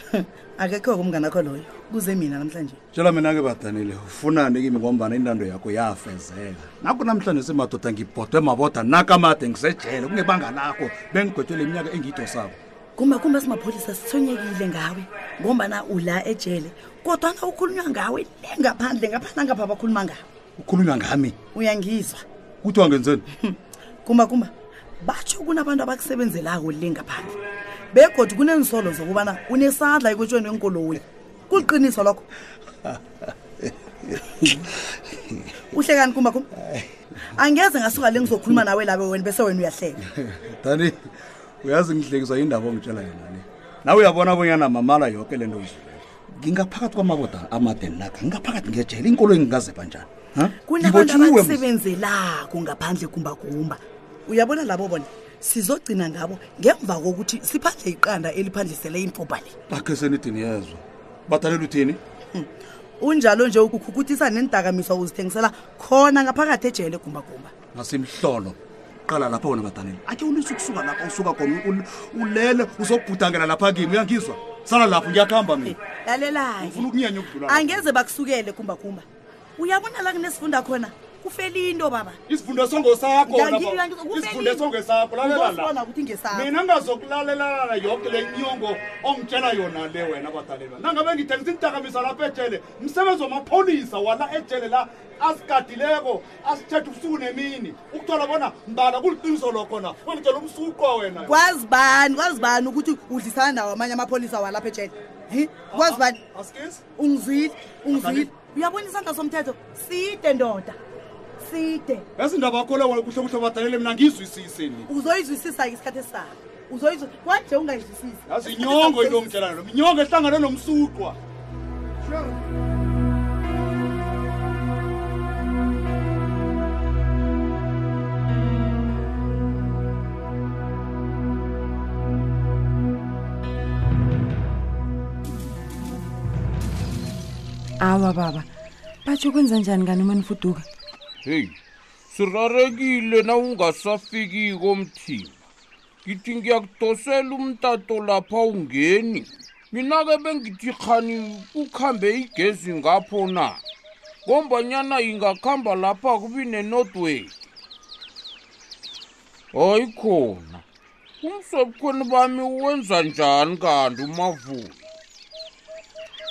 akekho-ke umngane akho loyo kuze mina namhlanje tshela mina-ke badanile ufunani kimi ngombana intando yakho yafezeka nakho namhlanje semadoda ngibhodwe maboda nakamade ngisejele kungebanga lakho bengigwetwele iminyaka engiyidosako kumba kumba simapholisa sithonyekile ngawe ngombana ula ejele kodwana ukhulunywa ngawe le ngaphandle ngaphandle angapha bakhuluma ngawe ukhulunywa ngami uyangizwa kuthi wangenzeni kumba kumba batsho kunabantu abakusebenzelayo le ngaphandle begodi kunenisolo zokubana unesandla ekutshweni wenkoloyi kuliqiniso lokho uhlekani kumba kumba angeze ngasuka le ngizokhuluma nawe labe wena bese wena uyahleka dani uyazi ngihlekiswa yindaba ongitshela yona le nawe uyabona bonyana mamala yoke le nto uzileko ngingaphakathi kwamaboda amade naka ngingaphakathi ngejele inkolo engingazepha njani Ha? kunabantu Ngibotjhiwe, musi. abakusebenzelako ngaphandle kumbakumba uyabona labo bona sizogcina ngabo ngemva kokuthi siphandle iqanda eliphandlisele imfubha le bakhe senidini yezwa badanile uthini unjalo nje ukukhukuthisa nenidakamiswa uzithengisela khona ngaphakathi ejele gumbagumba nasimhlolo qala lapha wona badanile akhe unise ukusuka lapha usuka khona ul- ulele uzobhudangela lapha kimi uyangizwa sala lapho ngiyakuhamba mina lalelayo ufuna ukunyanya ukudlula angeze bakusukele gumbagumba uyabona la kunesifunda khona kufeli into baba isivundo songo sakho Ngiyangizwa, lapha. ngiyangizwa, kufeli. isivundo songo sakho lalela uzosibona la ukuthi ngesakho mina ngazokulalela yonke le nyongo ongitshela yona le wena badalelwa nangabe ngithengisa indakamisa lapha ejele msebenzi wamapholisa wala ejele la asigadileko asithethe ubusuku nemini ukuthola bona mbala kuliqiniso lokhona ongitshela umsuqwa wena kwazi bani kwazi bani ukuthi udlisana nawo amanye amapholisa walapha ejele hi kwazi bani asikisi ungizwile ungizwile Akani- uyabona isandla somthetho side ndoda side ezindaba kho lewa kuhle kuhle badalele mina ngizwisise ni uzoyizwisisa-ke isikhathi esisayo uzoyizwi kwanje ungayizwisisi yazi inyongo into ongitshela yona inyongo ehlangane nomsuqwa awa baba batsho kwenza njani kani uma nifuduka heyi sirarekile na ungasafikiko mthimba ngithi ngiyakudosela umtato lapha ungeni mina-ke bengithi khani kukhambe igezi ngapho na ngombanyana ingakhamba lapha kubi ne-northway hayi khona umsobukhweni bami wenza njani kanti umavuya